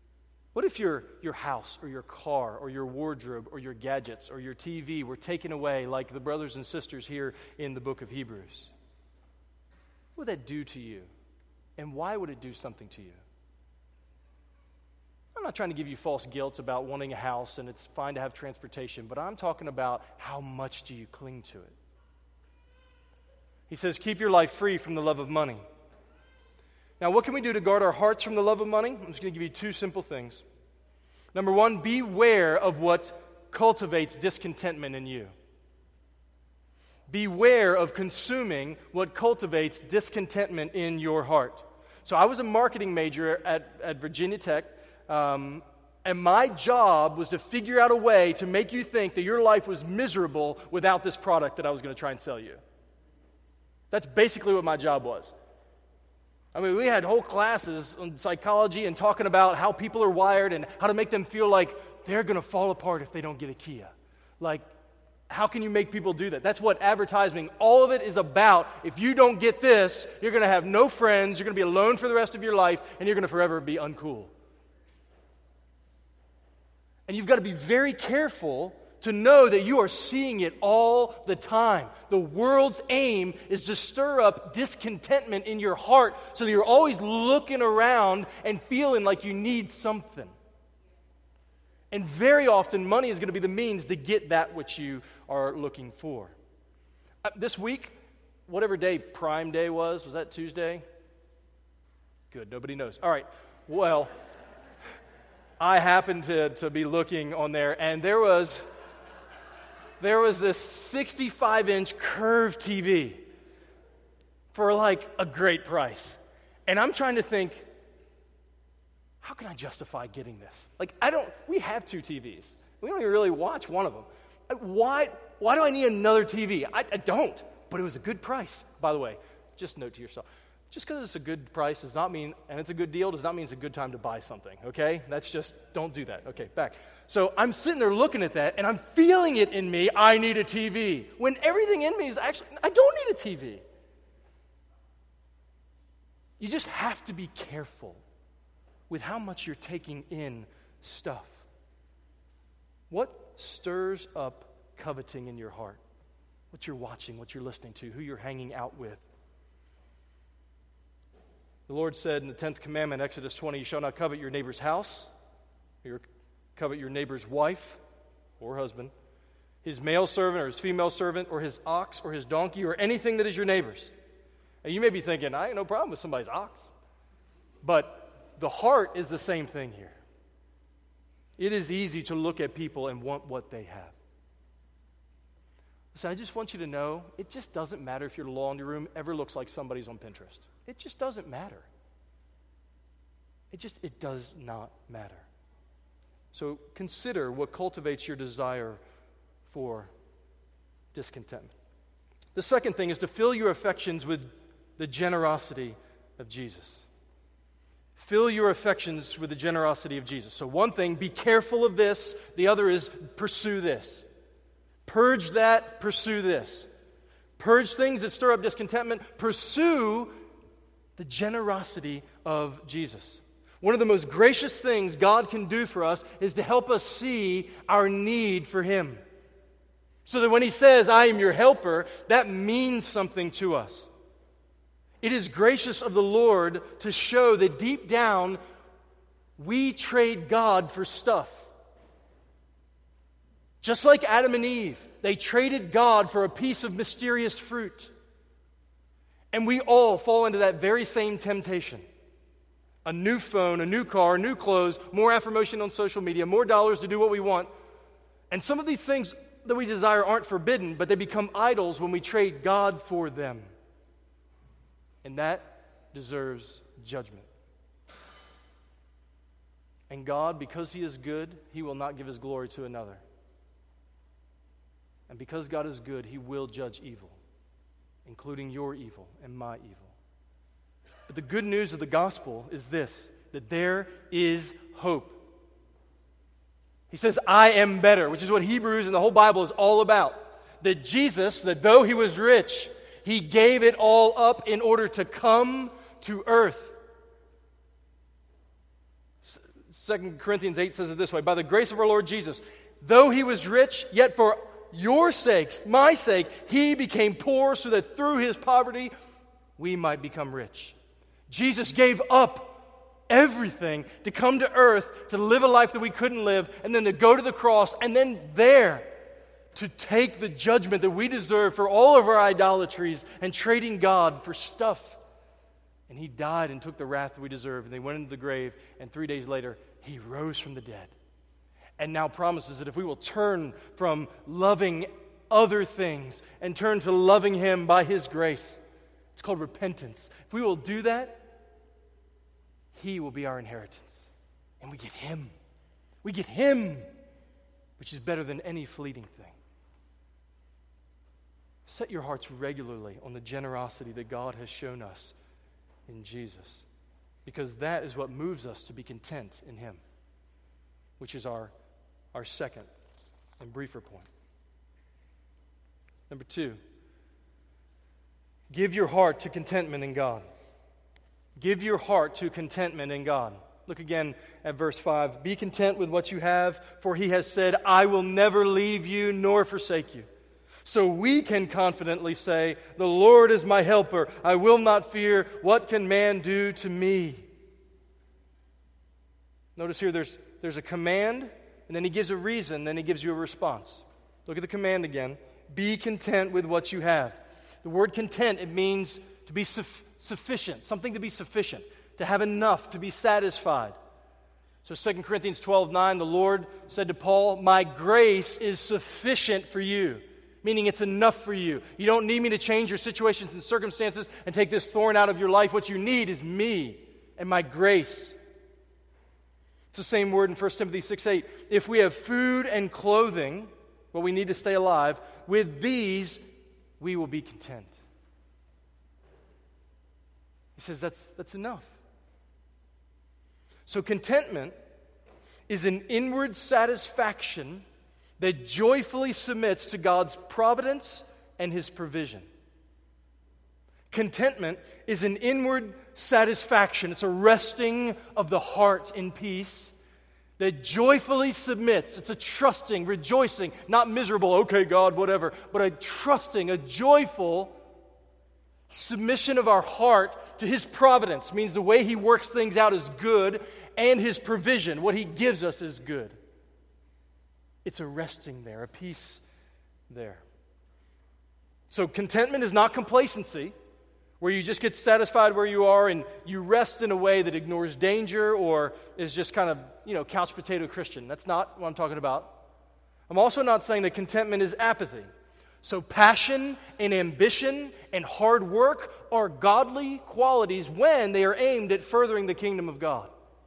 What if your, your house or your car or your wardrobe or your gadgets or your TV were taken away like the brothers and sisters here in the book of Hebrews? What would that do to you? And why would it do something to you? I'm not trying to give you false guilt about wanting a house and it's fine to have transportation, but I'm talking about how much do you cling to it? He says, keep your life free from the love of money. Now, what can we do to guard our hearts from the love of money? I'm just going to give you two simple things. Number one, beware of what cultivates discontentment in you. Beware of consuming what cultivates discontentment in your heart. So, I was a marketing major at, at Virginia Tech, um, and my job was to figure out a way to make you think that your life was miserable without this product that I was going to try and sell you. That's basically what my job was. I mean, we had whole classes on psychology and talking about how people are wired and how to make them feel like they're going to fall apart if they don't get a Kia. Like, how can you make people do that? That's what advertising, all of it is about. If you don't get this, you're going to have no friends, you're going to be alone for the rest of your life, and you're going to forever be uncool. And you've got to be very careful to know that you are seeing it all the time. The world's aim is to stir up discontentment in your heart so that you're always looking around and feeling like you need something. And very often, money is going to be the means to get that which you are looking for. Uh, this week, whatever day Prime Day was, was that Tuesday? Good, nobody knows. All right, well, I happened to, to be looking on there, and there was there was this 65 inch curved TV for like a great price. And I'm trying to think, how can I justify getting this? Like, I don't, we have two TVs. We even really watch one of them. Uh, why, why do I need another TV? I, I don't, but it was a good price, by the way. Just note to yourself. Just because it's a good price does not mean, and it's a good deal, does not mean it's a good time to buy something, okay? That's just, don't do that. Okay, back. So I'm sitting there looking at that, and I'm feeling it in me, I need a TV. When everything in me is actually, I don't need a TV. You just have to be careful with how much you're taking in stuff. What stirs up coveting in your heart? What you're watching, what you're listening to, who you're hanging out with. The Lord said in the 10th commandment, Exodus 20, You shall not covet your neighbor's house, or covet your neighbor's wife or husband, his male servant or his female servant, or his ox or his donkey, or anything that is your neighbor's. And you may be thinking, I have no problem with somebody's ox. But the heart is the same thing here. It is easy to look at people and want what they have. Listen, I just want you to know it just doesn't matter if your laundry room ever looks like somebody's on Pinterest. It just doesn't matter. It just it does not matter. So consider what cultivates your desire for discontentment. The second thing is to fill your affections with the generosity of Jesus. Fill your affections with the generosity of Jesus. So, one thing, be careful of this. The other is pursue this. Purge that, pursue this. Purge things that stir up discontentment, pursue the generosity of Jesus. One of the most gracious things God can do for us is to help us see our need for Him. So that when He says, I am your helper, that means something to us. It is gracious of the Lord to show that deep down we trade God for stuff. Just like Adam and Eve, they traded God for a piece of mysterious fruit. And we all fall into that very same temptation a new phone, a new car, new clothes, more affirmation on social media, more dollars to do what we want. And some of these things that we desire aren't forbidden, but they become idols when we trade God for them. And that deserves judgment. And God, because He is good, He will not give His glory to another. And because God is good, He will judge evil, including your evil and my evil. But the good news of the gospel is this that there is hope. He says, I am better, which is what Hebrews and the whole Bible is all about. That Jesus, that though he was rich, he gave it all up in order to come to earth. 2 Corinthians 8 says it this way By the grace of our Lord Jesus, though he was rich, yet for your sakes, my sake, he became poor so that through his poverty we might become rich. Jesus gave up everything to come to earth to live a life that we couldn't live, and then to go to the cross, and then there to take the judgment that we deserve for all of our idolatries and trading God for stuff. And he died and took the wrath that we deserve, and they went into the grave, and three days later, he rose from the dead and now promises that if we will turn from loving other things and turn to loving Him by His grace, it's called repentance. If we will do that, He will be our inheritance. And we get Him. We get Him, which is better than any fleeting thing. Set your hearts regularly on the generosity that God has shown us in Jesus, because that is what moves us to be content in Him, which is our our second and briefer point. Number two, give your heart to contentment in God. Give your heart to contentment in God. Look again at verse 5. Be content with what you have, for he has said, I will never leave you nor forsake you. So we can confidently say, The Lord is my helper. I will not fear. What can man do to me? Notice here there's, there's a command, and then he gives a reason, then he gives you a response. Look at the command again. Be content with what you have. The word content, it means to be su- sufficient, something to be sufficient, to have enough, to be satisfied. So 2 Corinthians 12 9, the Lord said to Paul, My grace is sufficient for you, meaning it's enough for you. You don't need me to change your situations and circumstances and take this thorn out of your life. What you need is me and my grace. It's the same word in 1 Timothy 6 8. If we have food and clothing, what we need to stay alive, with these we will be content. He says that's, that's enough. So, contentment is an inward satisfaction that joyfully submits to God's providence and His provision. Contentment is an inward satisfaction, it's a resting of the heart in peace that joyfully submits. It's a trusting, rejoicing, not miserable, okay, God, whatever, but a trusting, a joyful submission of our heart to His providence. Means the way He works things out is good, and His provision, what He gives us, is good. It's a resting there, a peace there. So, contentment is not complacency where you just get satisfied where you are and you rest in a way that ignores danger or is just kind of, you know, couch potato Christian. That's not what I'm talking about. I'm also not saying that contentment is apathy. So, passion and ambition and hard work are godly qualities when they are aimed at furthering the kingdom of God.